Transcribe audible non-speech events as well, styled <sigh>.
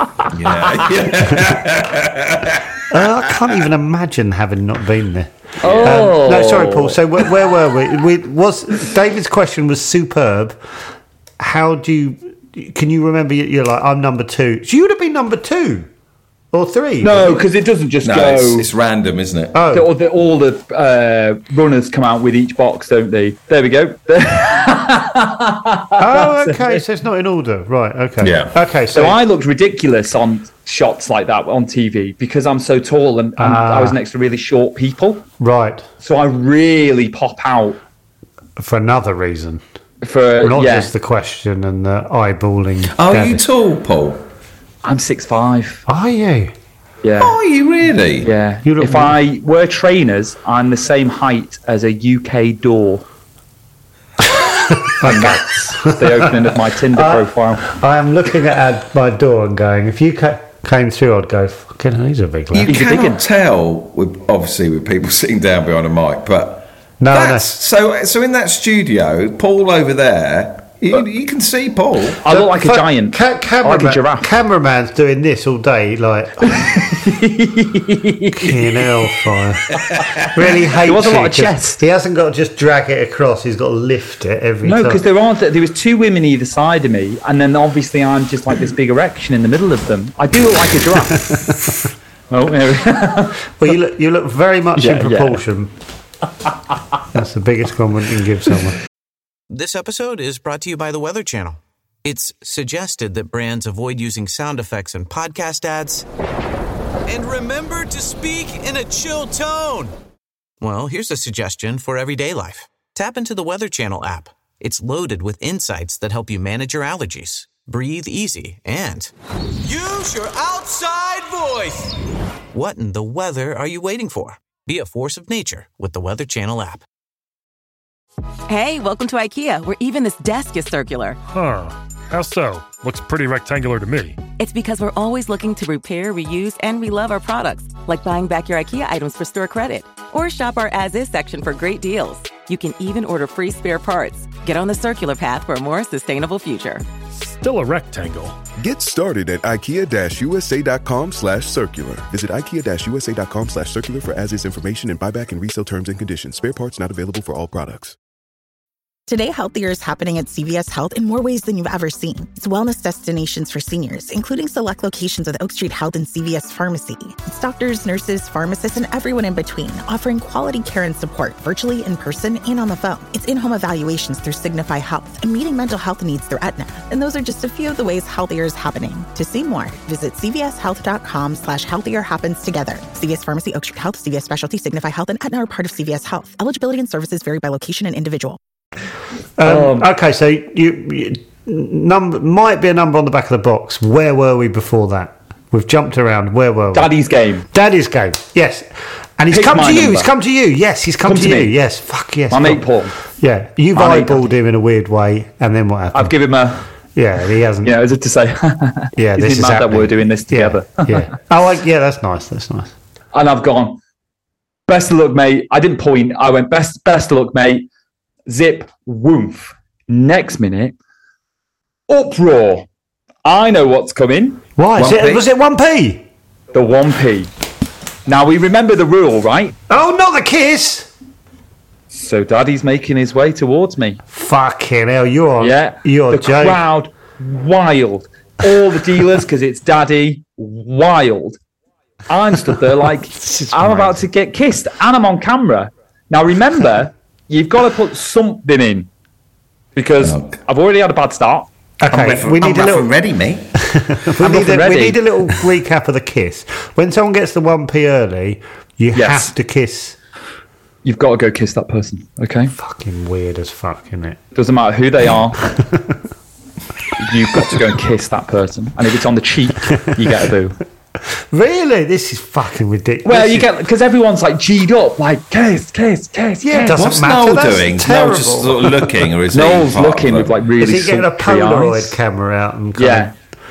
yeah, yeah. Uh, I can't even imagine having not been there. Oh Um, no, sorry, Paul. So where, where were we? we? Was David's question was superb. How do you? Can you remember? you- You're like I'm number two. So you would have been number two or three. No, because it doesn't just No, go it's, it's random, isn't it? Oh, The- all the, all the uh, runners come out with each box, don't they? There we go. <laughs> Oh, okay. So it's not in order, right? Okay. Yeah. Okay. So, So I looked ridiculous on shots like that on TV because I'm so tall and, and I Ah. was next to really short people. right So I really pop out for another reason, for not yeah. Oh, just the question and the eyeballing. Are David. you tall, Paul? I'm six five. Are you? Yeah. Are you really? Yeah. Oh, You look If I were trainers, I'm the same height as a UK <laughs> door. and that's the opening of my Tinder Uh, profile. I am looking at ad- my door and going, if you ca- came through, I'd go, fucking, hell, he's a big You lad. He's a big cannot un. tell, with, obviously, with people <laughs> sitting down behind a mic, but No, no. that's, so so in that studio, Paul over there, you, you can see Paul. I look like a Fuck, giant. Ca- I cameraman, like a giraffe. Cameraman's doing this all day, <laughs> like, fucking hell, fire. <laughs> Really hates was a you lot of 'cause chest. He hasn't got to just drag it across, he's got to lift it every No, time. because there aren't. There was two women either side of me, and then obviously I'm just like this big erection in the middle of them. I do look like a <laughs> giraffe. oh, there we Well, you look, you look very much Yeah, in yeah. <laughs> proportion. That's the biggest compliment you can give someone. This episode is brought to you by the Weather Channel. It's suggested that brands avoid using sound effects in podcast ads. And remember to speak in a chill tone. Well, here's a suggestion for everyday life tap into the Weather Channel app. It's loaded with insights that help you manage your allergies, breathe easy, and use your outside voice. What in the weather are you waiting for? Be a force of nature with the Weather Channel app. Hey, welcome to IKEA, where even this desk is circular. Huh. How so? Looks pretty rectangular to me. It's because we're always looking to repair, reuse, and relove our products, like buying back your IKEA items for store credit or shop our as is section for great deals. You can even order free spare parts. Get on the circular path for a more sustainable future. Still a rectangle. Get started at IKEA-USA.com slash circular. Visit IKEA-USA.com slash circular for as-is information and buyback and resale terms and conditions. Spare parts not available for all products. Today, healthier is happening at CVS Health in more ways than you've ever seen. It's wellness destinations for seniors, including select locations with Oak Street Health and CVS Pharmacy. It's doctors, nurses, pharmacists, and everyone in between, offering quality care and support virtually, in person, and on the phone. It's in-home evaluations through Signify Health and meeting mental health needs through Aetna. And those are just a few of the ways healthier is happening. To see more, visit cvshealth.com slash healthier happens together. CVS Pharmacy, Oak Street Health, CVS Specialty, Signify Health, and Aetna are part of CVS Health. Eligibility and services vary by location and individual. Um, okay, so you, you number might be a number on the back of the box. Where were we before that? We've jumped around. Where were we? Daddy's game. Daddy's game. Yes. And he's Pick come my to you. number. He's come to you. Yes, he's come, Come to, to you. me. Yes. Fuck yes. My mate Come- Paul. Yeah. You've My mate eyeballed him in a weird way, and then what happened? I've given him a yeah, and he hasn't. you know, as if to say, <laughs> yeah, isn't this it is mad that happening. we're doing this Yeah, together? <laughs> yeah. Oh, I like. Yeah, that's nice. That's nice. and I've gone, best of luck, mate. I didn't point. I went, best, best of luck, mate. Zip, woof. Next minute, uproar. I know what's coming. Why? Is One it, P? was it one p? The 1p. Now we remember the rule, right? Oh, not the kiss. So daddy's making his way towards me. Fucking hell! You're Oh, Yeah. You're the joking. crowd wild. All the dealers, because it's daddy, wild. I'm stood <laughs> there like is I'm about to get kissed and I'm on camera. <laughs> Now remember, you've got to put something in. Because Oh. I've already had a bad start. Okay, Ref- we need I'm a little. and ready, mate. We need, nothing a, we ready. need a <laughs> little recap of the kiss. When someone gets the one p early, you Yes. have to kiss. You've got to go kiss that person, okay? Fucking weird as fuck, isn't it? Doesn't matter who they <laughs> are. You've got to go and kiss that person. And if it's on the cheek, you get <laughs> a boo. Really, this is fucking ridiculous. Well, This you is- get because everyone's like G'd up, like kiss, kiss, kiss. Yeah, kiss. doesn't What's matter. Noel That's doing? terrible. Noel just sort of looking, or is he Noel's part of looking the- with like really Is he getting a sultry Polaroid eyes. camera out and kind Yeah,